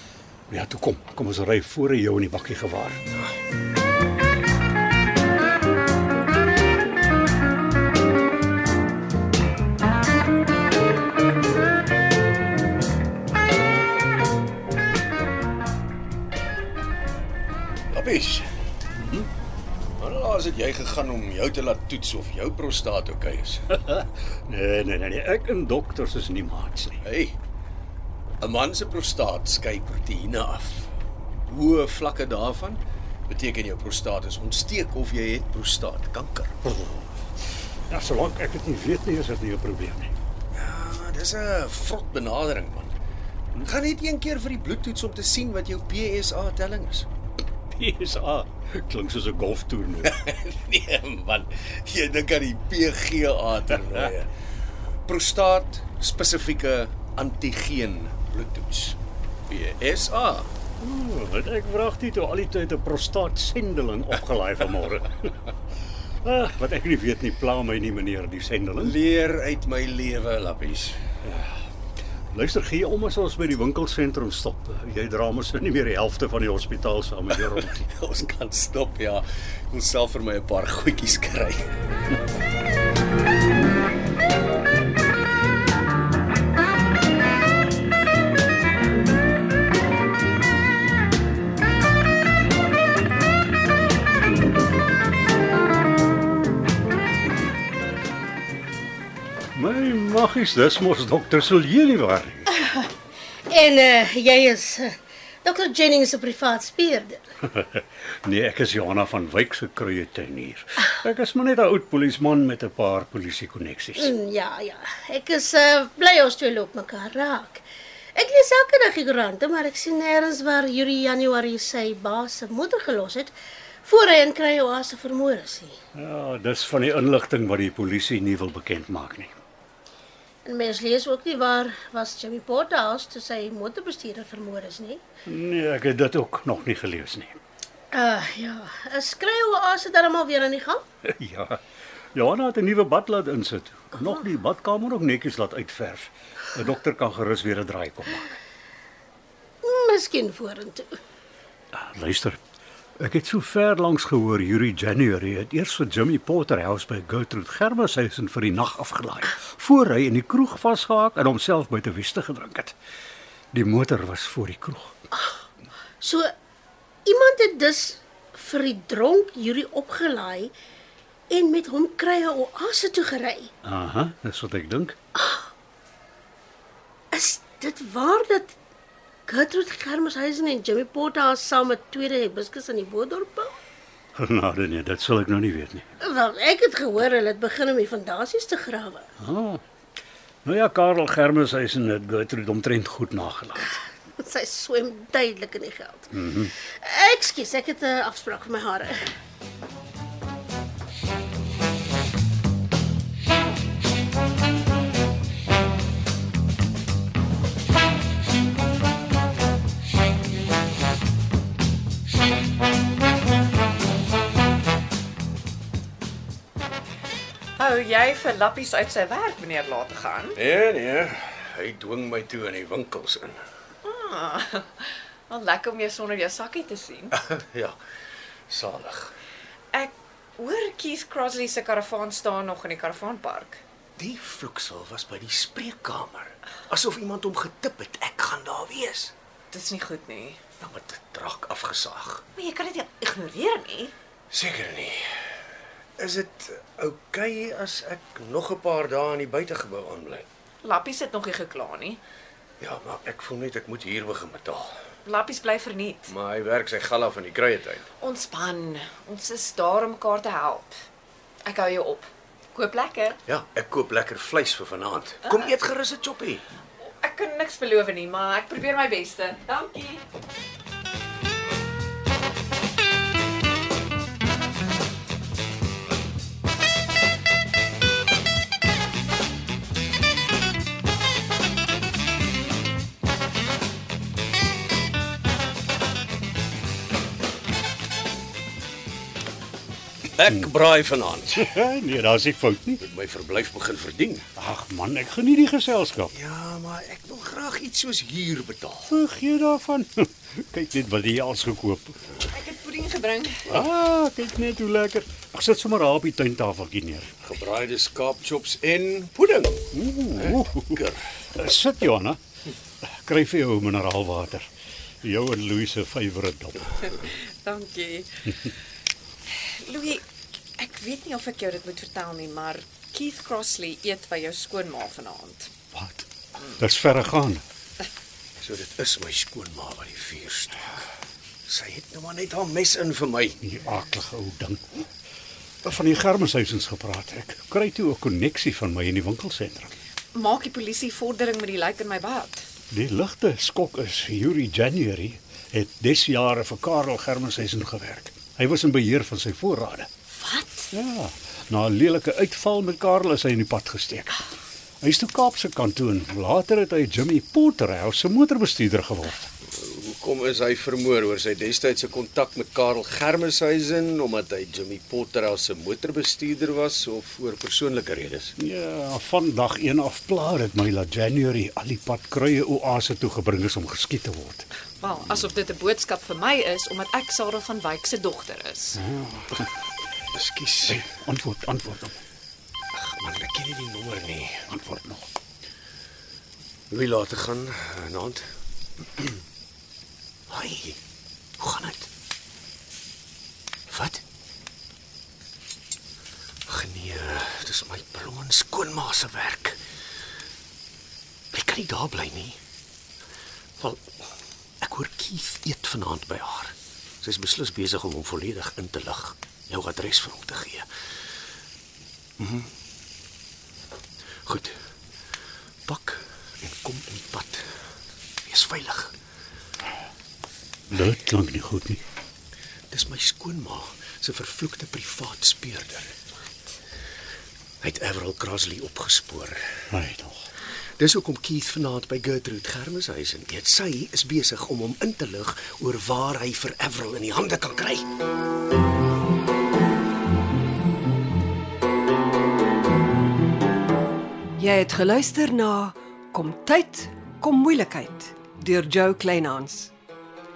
Ja, toe kom. Kom ons ry voor hy jou in die bakkie gewaar. Lappies. Wanneer laas het jy gegaan om jou te laat toets of jou prostaat oukei is? Nee, nee, nee, nee. Ek en dokters is nie maats nie. Hey. 'n Man se prostaat skei proteïene af. Hoë vlakke daarvan beteken jou prostaat is ontsteek of jy het prostaatkanker. Ja, solank ek dit nie weet nie, is dit nie 'n probleem nie. Ja, dis 'n vrot benadering man. Gaan net een keer vir die bloedtoets om te sien wat jou PSA telling is. PSA klink soos 'n golftoernooi. nee man, jy dink aan die PGA toernooie. Prostaat spesifieke antigeen bloedtoets. PSA. Oeh, Wat ek vraag dit toe al die tyd 'n prostaatsendeling opgelaai vanmôre. Ah, wat ek nie weet nie, pla my nie meneer die sendeling. Leer uit my lewe lappies. Luister, gee om as ons by die winkelsentrum stop. Jy dra mos nou nie meer die helfte van die hospitaal saam met jou rond nie. Ons kan stop ja. Ek wil self vir my 'n paar goedjies kry. My maggies, dis mos dokter Silje nie waar nie. En eh, jy is eh, Dr. Jennings 'n privaat speurder. nee, ek is Johanna van Wyk se kruie tuinier. Ek is maar net 'n oud polisieman met 'n paar polisie koneksies. Mm, Ja, ja. Ek is uh, bly ons twee loop mekaar raak. Ek lees elke dag die koerante, maar ek sien nêrens waar Yuri Januarie sy baas se moeder gelos het voor hy in Kryoase vermoor is nie. Ja, dis van die inligting wat die polisie nie wil bekend maak nie. En mens lees ook nie waar was Jimmy Porterhouse toe sy motorbestuurder vermoor is nie. Nee, ek het dit ook nog nie gelees nie. Uh ja, is Kryoase darmal weer aan die gang? ja. Johanna het 'n nuwe bad laat insit. Nog die badkamer ook netjies laat uitverf. 'n Dokter kan gerus weer 'n draai kom maak. Miskien vorentoe. Luister. Ek het so ver langs gehoor Yuri January het eers vir Jimmy Potterhouse by Gertrude Germus huis in vir die nag afgelaai voor hy in die kroeg vasgehaak en homself buite wieste gedrink het. Die motor was voor die kroeg. So iemand het dus vir die dronk Yuri opgelaai en met hom Kryoase toe gery. Aha, dis wat ek dink. Is dit waar dat Gertrude Germeshuisen en Jimmy Porterhouse saam 'n tweede hibiscus in die Boerdorp bou? Genade nee, dit sal ek nou nie weet nie. Wel, ek het gehoor hulle het begin om die fondasies te grawe. Ah. Nou ja, Karel Germus huis in het Gertrude omtrent goed nagelaat. Sy swem duidelik in die geld. Mm -hmm. Ekskuus, ek het 'n afspraak vir my hare. Hou jy vir Lappies uit sy werk meneer laat te gaan? Nee, nee. Hy dwing my toe in die winkels in. Ah. Wel lekker om jou sonder jou sakkie te sien. ja. Salig. Ek hoor Keith Crosley se karavaan staan nog in die karavaanpark. Die vloeksel was by die spreekkamer. Asof iemand hom getip het ek gaan daar wees. Dis nie goed nie. Dan het dit draak afgesaag. Maar jy kan dit nie ignoreer nie. Seker nie. Is dit oukei okay as ek nog 'n paar dae in die buitegebou aanbly? Lappies het nog nie gekla nie. Ja, maar ek voel net ek moet hier begin betaal. Lappies bly verniet. Maar hy werk sy galla van die kruietuin. Ontspan. Ons is daar om mekaar te help. Ek hou jou op. Koop lekker. Ja, ek koop lekker vleis vir vanaand. Kom eet gerus 'n choppie. Ek kan niks beloof nie, maar ek probeer my beste. Dankie. Ek braai vanaand. nee, daar's nie fout nie. Ek Hmm. my verblyf begin verdien. Ag man, ek geniet die geselskap. Ja, maar ek wil graag iets soos huur betaal. Vergeet daarvan. Kyk net wat jy als gekoop. Ek het pudding gebring. Ah, kyk net hoe lekker. Ek sit sommer daar op die tuintafeltjie neer. Gebraaide skaapchops en pudding. Ooh, Lekker. Eh, sit Johanna. Eh, Kry vir jou mineraalwater. Jou en Louise se favourite dop. Dankie. Louis, ek weet nie of ek jou dit moet vertel nie, maar Keith Crossley eet by jou skoonma vanaand. Wat? Dis verregaande. So dit is my skoonma wat die vuur steek. Sy het nou maar net haar mes in vir my. Die aaklige ou ding. Van die germeshuisens gepraat. Ek kry toe 'n koneksie van my in die winkelsentrum. Maak die polisie vordering met die lijk in my bad. Die ligte skok is Yuri January het des jare vir Karel Germeshuisen gewerk. Hy was in beheer van sy voorrade. Wat? Ja, na 'n lelike uitval met Karel is hy in die pad gesteek. Hy is toe Kaapse kant toe en later het hy Jimmy Potterhouse se motorbestuurder geword. Hoekom is hy vermoor oor sy destydse kontak met Karel Germeshuisen omdat hy Jimmy Potter as 'n motorbestuurder was of vir persoonlike redes? Ja, vandag een af plaar dit my dat January al die pad kruie oase toe gebring is om geskiet te word. Wel, asof dit 'n boodskap vir my is omdat ek Sarah van Wyk se dogter is. Ekskuus. Antwoord, antwoord hom. Man, ek ken nie die nommer nie. Antwoord nog. Wie laat gaan eh, vanaand? Hi. Hoe gaan dit? Wat? Ag nee, dis my ballon skoonma se werk. Ek kan nie daar bly nie. Wel, ek hoor Keith eet vanaand by haar. Sy's beslis besig om hom volledig in te lig, jou adres vir hom te gee. Mhm. Mm Goed. Pak en kom in pad. Wees veilig. Dit klink nie goed nie. Dis my skoonma se vervloekte privaat speurder. Hy het Everal Crossley opgespoor. Hy tog. Dis hoekom Keith vanaand by Gertrude Germeshuis en eet. Sy is besig om hom in te lig oor waar hy vir Everal in die hande kan kry. Jy het geluister na Kom tyd, kom moeilikheid deur Jo Kleinhans.